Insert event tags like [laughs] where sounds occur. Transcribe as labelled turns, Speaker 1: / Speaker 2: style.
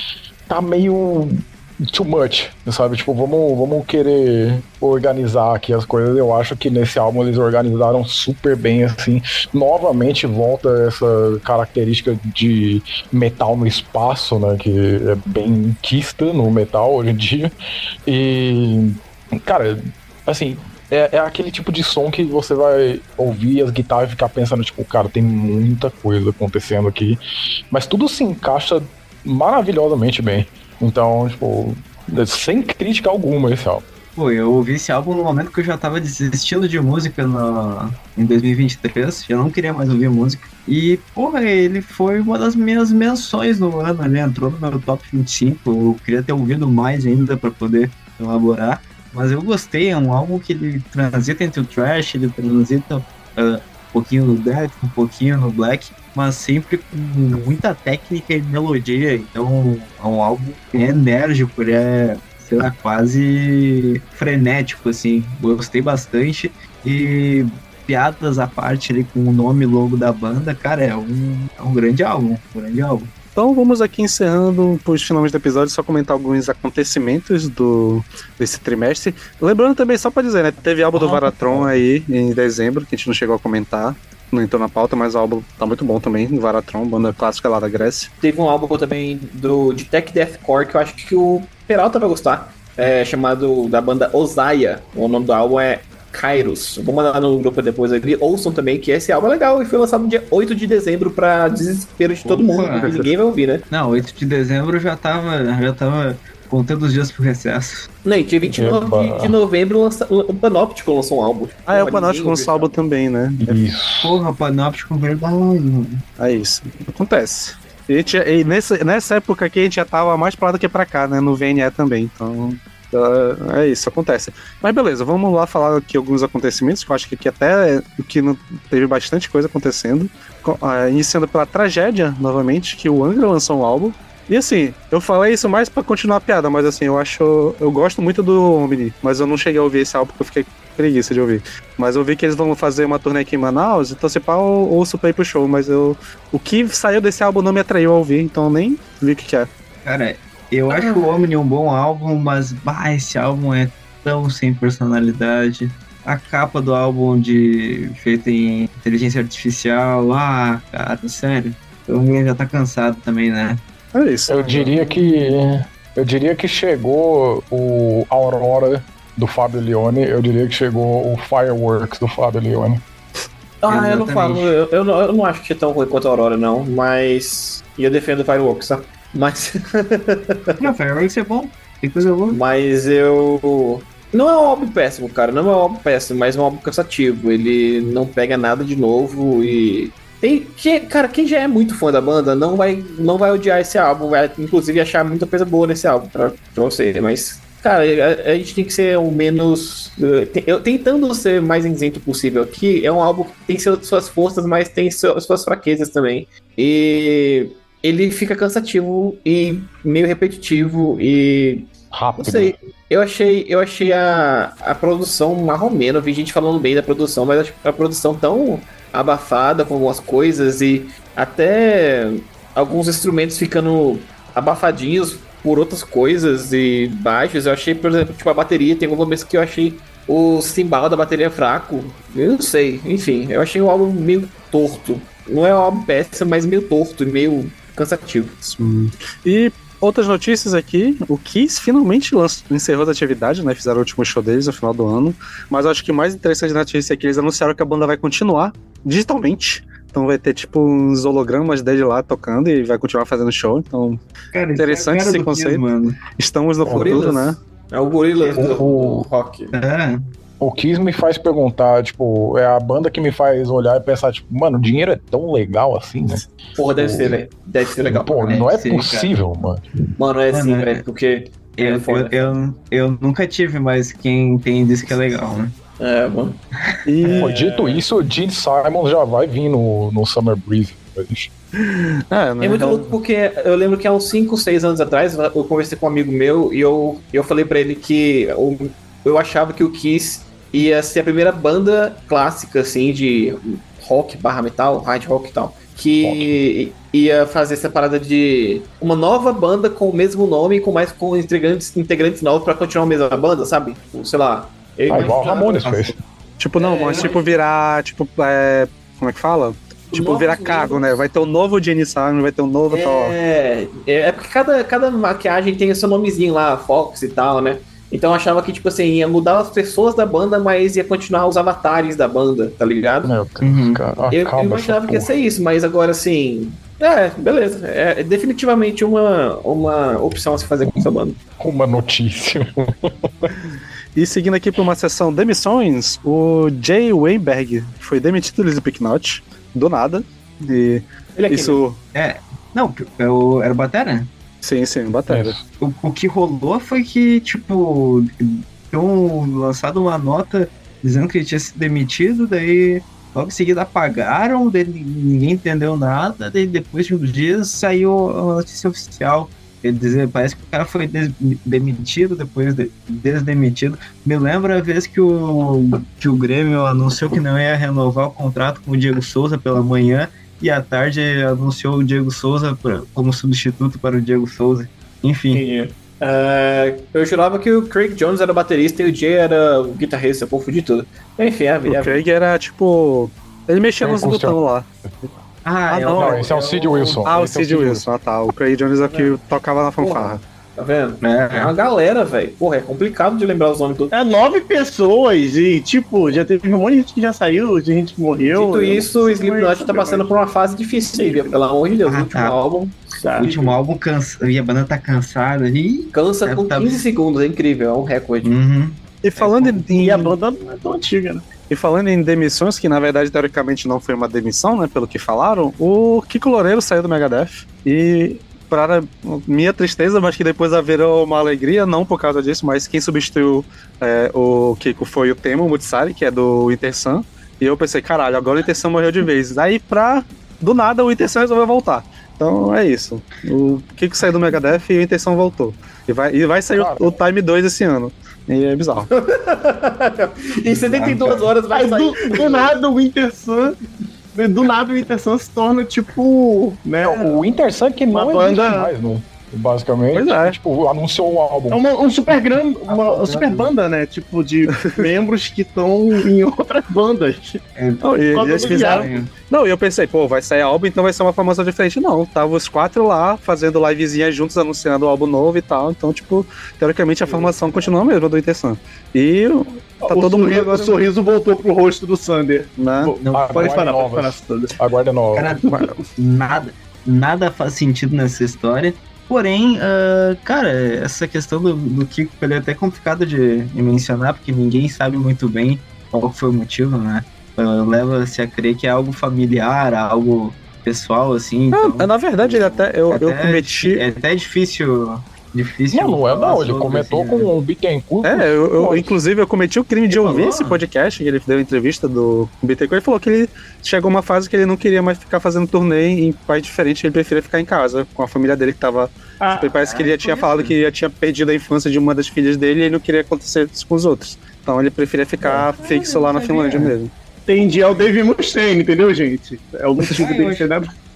Speaker 1: tá meio too much, sabe? Tipo, vamos, vamos querer organizar aqui as coisas. Eu acho que nesse álbum eles organizaram super bem, assim. Novamente volta essa característica de metal no espaço, né? Que é bem quista no metal hoje em dia. E, cara, assim, é, é, aquele tipo de som que você vai ouvir as guitarras e ficar pensando, tipo, cara, tem muita coisa acontecendo aqui. Mas tudo se encaixa maravilhosamente bem. Então, tipo, sem crítica alguma esse álbum.
Speaker 2: Pô, eu ouvi esse álbum no momento que eu já tava desistindo de música no, em 2023, já não queria mais ouvir música. E, porra, ele foi uma das minhas menções no ano, ele entrou no meu top 25. Eu queria ter ouvido mais ainda para poder elaborar. Mas eu gostei, é um álbum que ele transita entre o trash, ele transita uh, um pouquinho no death, um pouquinho no black mas sempre com muita técnica e melodia. Então é um álbum enérgico, ele é, sei lá, quase frenético, assim. Gostei bastante. E piadas à parte ali com o nome e logo da banda, cara, é um, é um grande álbum, um grande álbum.
Speaker 3: Então vamos aqui encerrando os finalmente do episódio, só comentar alguns acontecimentos do desse trimestre. Lembrando também, só pra dizer, né? Teve álbum do Varatron aí em dezembro, que a gente não chegou a comentar não entrou na pauta, mas o álbum tá muito bom também, do Varatron, banda clássica lá da Grécia.
Speaker 4: Teve um álbum também do, de Tech Deathcore que eu acho que o Peralta vai gostar, é, chamado da banda Osaia. O nome do álbum é Kairos. Vou mandar no grupo depois aqui. Ouçam também que esse álbum é legal e foi lançado no dia 8 de dezembro pra desespero de todo mundo, porque ninguém vai ouvir, né?
Speaker 2: Não, 8 de dezembro já tava, já tava contando os dias pro recesso.
Speaker 4: Não, e dia 29 de, de novembro lança, o Panóptico lançou um álbum.
Speaker 3: Ah, é, o Panóptico lançou um álbum também, né?
Speaker 2: Isso. Porra, Panóptico verdade, mano.
Speaker 3: É isso. Acontece. E, gente, e nessa, nessa época aqui a gente já tava mais pra lá do que pra cá, né? No VNE também, então... É isso, acontece. Mas beleza, vamos lá falar aqui alguns acontecimentos, que eu acho que aqui até o que não teve bastante coisa acontecendo. Uh, iniciando pela tragédia, novamente, que o Angra lançou um álbum. E assim, eu falei isso mais para continuar a piada, mas assim, eu acho. Eu gosto muito do Omni, mas eu não cheguei a ouvir esse álbum porque eu fiquei preguiça de ouvir. Mas eu vi que eles vão fazer uma turnê aqui em Manaus, então se pá, eu ouço pra ir pro show, mas eu. O que saiu desse álbum não me atraiu a ouvir, então eu nem vi o que, que é.
Speaker 2: Cara, eu acho o Omni um bom álbum, mas bah, esse álbum é tão sem personalidade. A capa do álbum de feita em inteligência artificial, ah, cara, sério. O já tá cansado também, né?
Speaker 3: É isso.
Speaker 1: Eu diria que. Eu diria que chegou o Aurora do Fábio Leone, eu diria que chegou o Fireworks do Fábio Leone.
Speaker 4: Ah, eu não falo, eu, eu, não, eu não acho que é tão ruim quanto a Aurora, não, mas. E eu defendo o Fireworks, tá? Mas. [laughs]
Speaker 2: não, Fireworks é bom, tem coisa boa.
Speaker 4: Mas eu. Não é um álbum péssimo, cara, não é um álbum péssimo, mas é um álbum cansativo. Ele não pega nada de novo e tem, cara, quem já é muito fã da banda não vai, não vai odiar esse álbum, vai inclusive achar muita coisa boa nesse álbum pra, pra você, mas, cara, a, a gente tem que ser o menos. Eu, tentando ser mais isento possível aqui, é um álbum que tem suas forças, mas tem suas fraquezas também. E ele fica cansativo e meio repetitivo e.
Speaker 1: Rápido.
Speaker 4: Não sei. Eu achei, eu achei a, a produção marromena. Eu vi gente falando bem da produção, mas a produção tão abafada com algumas coisas e até alguns instrumentos ficando abafadinhos por outras coisas e baixos. Eu achei, por exemplo, tipo a bateria, tem algumas vezes que eu achei o cimbal da bateria fraco. Eu não sei, enfim, eu achei o álbum meio torto. Não é um álbum péssimo, mas meio torto e meio cansativo.
Speaker 3: Sim. E outras notícias aqui, o Kiss finalmente lançou, encerrou a atividade, né? Fizeram o último show deles no final do ano. Mas acho que o mais interessante da notícia é que eles anunciaram que a banda vai continuar digitalmente. Então vai ter tipo uns hologramas dele lá tocando e vai continuar fazendo show. Então, cara, interessante é esse conceito. mano. Estamos no é futuro, né?
Speaker 4: É o Gorillaz do, do rock.
Speaker 1: É. O Kiss me faz perguntar, tipo, é a banda que me faz olhar e pensar, tipo, mano, o dinheiro é tão legal assim, né?
Speaker 4: Porra, deve ser, velho. Deve ser legal.
Speaker 1: Pô, não é possível, cara. mano.
Speaker 4: Mano, é assim, velho, porque.
Speaker 2: Eu, é eu, eu, eu, nunca tive, mas quem tem diz que é legal, né?
Speaker 4: É, mano.
Speaker 1: E... Pô, dito isso, o Gene Simon já vai vir no, no Summer Breeze.
Speaker 4: É, [laughs] né? é muito louco porque eu lembro que há uns 5, 6 anos atrás eu conversei com um amigo meu e eu, eu falei para ele que eu, eu achava que o Kiss ia ser a primeira banda clássica, assim, de rock barra metal, hard rock e tal. Que ia fazer essa parada de uma nova banda com o mesmo nome, com mais com integrantes, integrantes novos pra continuar a mesma banda, sabe? Tipo, Sei lá. eu
Speaker 1: Ah, igual o Ramones fez.
Speaker 3: Tipo, não,
Speaker 4: É,
Speaker 3: mas tipo virar, tipo, é, como é que fala? Tipo,
Speaker 4: Novos
Speaker 3: virar cargo, né? Vai ter um novo Gene Simon, vai ter um novo tal.
Speaker 4: É, é é porque cada, cada maquiagem tem o seu nomezinho lá, Fox e tal, né? Então eu achava que, tipo assim, ia mudar as pessoas da banda, mas ia continuar os avatares da banda, tá ligado?
Speaker 1: Meu Deus,
Speaker 2: Uhum.
Speaker 1: cara.
Speaker 4: Eu, eu imaginava que ia ser isso, mas agora assim. É, beleza. É definitivamente uma, uma opção a se fazer com essa banda.
Speaker 1: Uma notícia.
Speaker 3: E seguindo aqui para uma sessão demissões, o Jay Weinberg foi demitido do Slipknot, do nada. E
Speaker 4: Ele é
Speaker 3: isso.
Speaker 2: Não, eu, era o Batera?
Speaker 3: Sim, sim, batera.
Speaker 2: O, o que rolou foi que, tipo, tinham lançado uma nota dizendo que ele tinha sido demitido, daí logo em seguida apagaram, daí ninguém entendeu nada, daí depois de uns dias saiu a notícia oficial. Dizer, parece que o cara foi demitido, depois de- desdemitido. Me lembra a vez que o, que o Grêmio anunciou que não ia renovar o contrato com o Diego Souza pela manhã e à tarde anunciou o Diego Souza pra- como substituto para o Diego Souza. Enfim.
Speaker 4: Entendi. É, eu jurava que o Craig Jones era o baterista e o Jay era o guitarrista, eu confundi tudo. Enfim, é a vida. é a
Speaker 3: O. Craig era tipo. Ele mexia
Speaker 1: É,
Speaker 3: nos botões lá.
Speaker 2: Ah,
Speaker 3: Ah,
Speaker 2: é
Speaker 3: não,
Speaker 2: o-
Speaker 1: Não, esse é o Sid Wilson.
Speaker 3: Ah, o
Speaker 1: é
Speaker 3: Sid Wilson. Ah, tá. O Craig Jones é o que tocava na fanfarra.
Speaker 4: Tá vendo? É
Speaker 2: É.
Speaker 4: uma galera, velho. Porra, é complicado de lembrar os nomes todos.
Speaker 5: É nove pessoas e, tipo, já teve um monte de gente que já saiu, de gente que morreu.
Speaker 4: Dito isso, o Slipknot tá passando por uma fase difícil aí, viu? pelo amor de Deus.
Speaker 2: Ah,
Speaker 4: o último
Speaker 2: tá.
Speaker 4: álbum
Speaker 2: O
Speaker 5: Tá.
Speaker 2: último álbum cansa... e a banda tá cansada. E...
Speaker 4: cansa
Speaker 2: É,
Speaker 4: com
Speaker 2: tá-
Speaker 4: 15 segundos, é incrível, é um recorde.
Speaker 2: Uhum.
Speaker 3: E falando em.
Speaker 5: E a banda não é tão antiga, né?
Speaker 3: E falando em demissões, que na verdade teoricamente não foi uma demissão, né? Pelo que falaram, o Kiko Loureiro saiu do Megadeth. E para minha tristeza, mas que depois haverá uma alegria, não por causa disso, mas quem substituiu é, o Kiko foi o Temo Mutsari, que é do Intersun. E eu pensei, caralho, agora o Intersun morreu de vez. Aí pra. Do nada o Intersun resolveu voltar. Então é isso. O Kiko saiu do Megadeth e o Intersun voltou. E vai, e vai sair o-
Speaker 1: Cara.
Speaker 3: o, Time 2 esse ano. E é bizarro. [laughs]
Speaker 4: em 72 horas vai
Speaker 5: Mas
Speaker 4: sair.
Speaker 5: do, do nada o Winter Sun. Do nada o Winter Sun se torna, tipo. Né?
Speaker 1: O Winter Sun que
Speaker 5: Uma
Speaker 1: não
Speaker 5: banda-
Speaker 1: existe mais, né? Basicamente,
Speaker 3: Pois é.
Speaker 1: tipo, anunciou o álbum.
Speaker 5: É uma, um super grande, uma, uma super banda, né? Tipo, de [laughs] membros que estão em outras bandas.
Speaker 3: Não, e,
Speaker 5: Só
Speaker 3: e eles
Speaker 5: do
Speaker 3: fizeram. Não, e eu pensei, pô, vai sair álbum, então vai ser uma formação diferente. Não, tava os quatro lá fazendo livezinha juntos, anunciando o álbum novo e tal. Então, tipo, teoricamente a formação continua a mesma do Intersun. E tá
Speaker 5: o,
Speaker 3: todo mundo
Speaker 5: sorriso,
Speaker 3: agora,
Speaker 5: o sorriso voltou pro rosto do Sander.
Speaker 3: né?
Speaker 2: Não,
Speaker 1: Ah,
Speaker 5: Pode
Speaker 1: Aguarde
Speaker 5: parar, pode parar, Sander.
Speaker 1: Aguarda nova.
Speaker 2: Cara, nada, nada faz sentido nessa história. Porém, ah, cara, essa questão do, do Kiko ele é até complicado de, de mencionar, porque ninguém sabe muito bem qual foi o motivo, né? Ah, Leva-se a crer que é algo familiar, algo pessoal, assim.
Speaker 3: Ah,
Speaker 2: então,
Speaker 3: na verdade, ele até. Eu, eu
Speaker 2: até
Speaker 3: cometi.
Speaker 2: É até difícil. Difícil
Speaker 1: Não, não é não. Ele comentou
Speaker 2: assim,
Speaker 1: com
Speaker 2: né?
Speaker 1: o Bittencourt.
Speaker 3: É, eu, eu- inclusive eu cometi o crime de ouvir
Speaker 2: falou?
Speaker 3: esse podcast, que ele deu entrevista do Bittencourt, ele falou que ele chegou a uma fase que ele não queria mais ficar fazendo turnê em país diferente, ele preferia ficar em casa com a família dele que tava
Speaker 5: Ah,
Speaker 3: Parece que ele já tinha
Speaker 2: foi
Speaker 3: falado
Speaker 2: isso.
Speaker 3: que já tinha perdido a infância de uma das filhas dele e ele não queria acontecer isso com os outros. Então ele preferia ficar fixo lá na Finlândia mesmo.
Speaker 5: entendi, é o Dave Mustaine, entendeu, gente? É o [laughs] motivo dele ser dado.